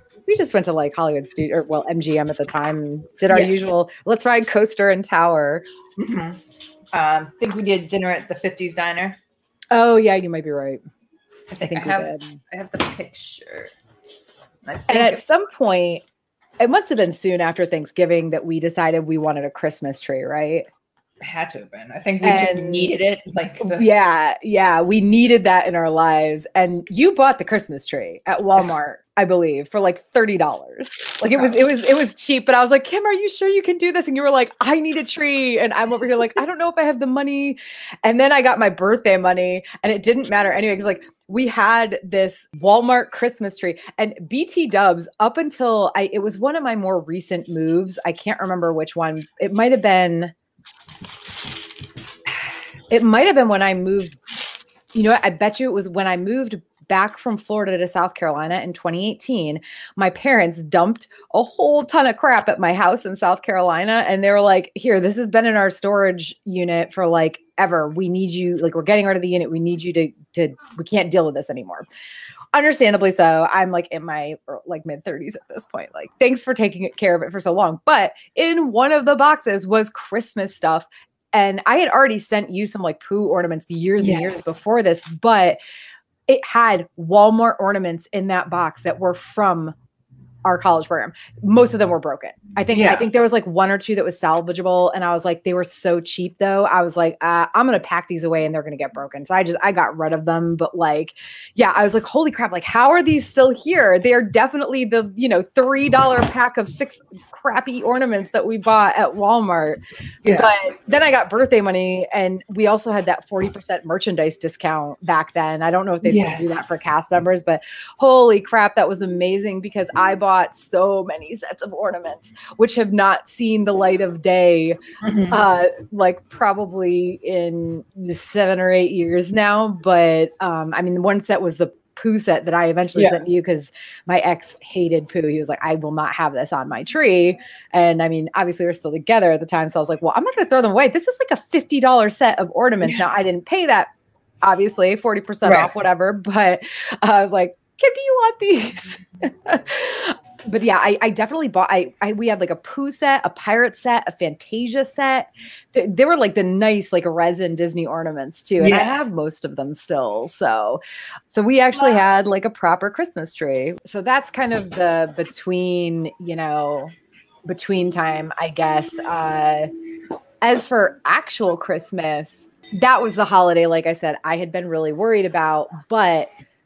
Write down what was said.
we just went to like Hollywood Studio or well MGM at the time, did our Yes. usual let's ride coaster and tower. Mhm. Um, I think we did dinner at the 50s diner. Oh yeah, you might be right. I I think, think I, we have did. I have the picture. And at some point, it must have been soon after Thanksgiving that we decided we wanted a Christmas tree, right? Had to have been. I think we and, just needed it. Like the- yeah, yeah, we needed that in our lives. And you bought the Christmas tree at Walmart, I believe, for like thirty dollars. Like it was, it was, it was cheap. But I was like, Kim, are you sure you can do this? And you were like, I need a tree, and I'm over here like, I don't know if I have the money. And then I got my birthday money, and it didn't matter anyway because like we had this Walmart Christmas tree and BT Dubs up until I it was one of my more recent moves. I can't remember which one. It might have been it might have been when I moved. You know, I bet you it was when I moved back from Florida to South Carolina in 2018, my parents dumped a whole ton of crap at my house in South Carolina. And they were like, here, this has been in our storage unit for like ever. We need you, like, we're getting rid of the unit. We need you to, to, we can't deal with this anymore. Understandably so. I'm like in my er, like mid 30s at this point. Like, thanks for taking care of it for so long. But in one of the boxes was Christmas stuff and I had already sent you some like Pooh ornaments years yes. and years before this, but it had Walmart ornaments in that box that were from our college program. Most of them were broken. I think yeah. I think there was like one or two that was salvageable, and I was like, they were so cheap though. I was like, uh, I'm gonna pack these away and they're gonna get broken. So I just I got rid of them. But like, yeah, I was like, holy crap! Like, how are these still here? They are definitely the you know three dollar pack of six crappy ornaments that we bought at Walmart. Yeah. But then I got birthday money, and we also had that forty percent merchandise discount back then. I don't know if they yes. still do that for cast members, but holy crap, that was amazing because I bought bought so many sets of ornaments, which have not seen the light of day, mm-hmm. uh, like probably in seven or eight years now. But um, I mean, one set was the Pooh set that I eventually yeah. sent you because my ex hated Pooh. He was like, I will not have this on my tree. And I mean, obviously, we're still together at the time. So I was like, well, I'm not going to throw them away. This is like a $50 set of ornaments. Yeah. Now, I didn't pay that, obviously, 40% right. off, whatever. But uh, I was like, Kim, do you want these? but yeah, I, I definitely bought. I, I we had like a Pooh set, a pirate set, a Fantasia set. They, they were like the nice like resin Disney ornaments too, and yes. I have most of them still. So, so we actually wow. had like a proper Christmas tree. So that's kind of the between you know between time, I guess. Uh, as for actual Christmas, that was the holiday. Like I said, I had been really worried about, but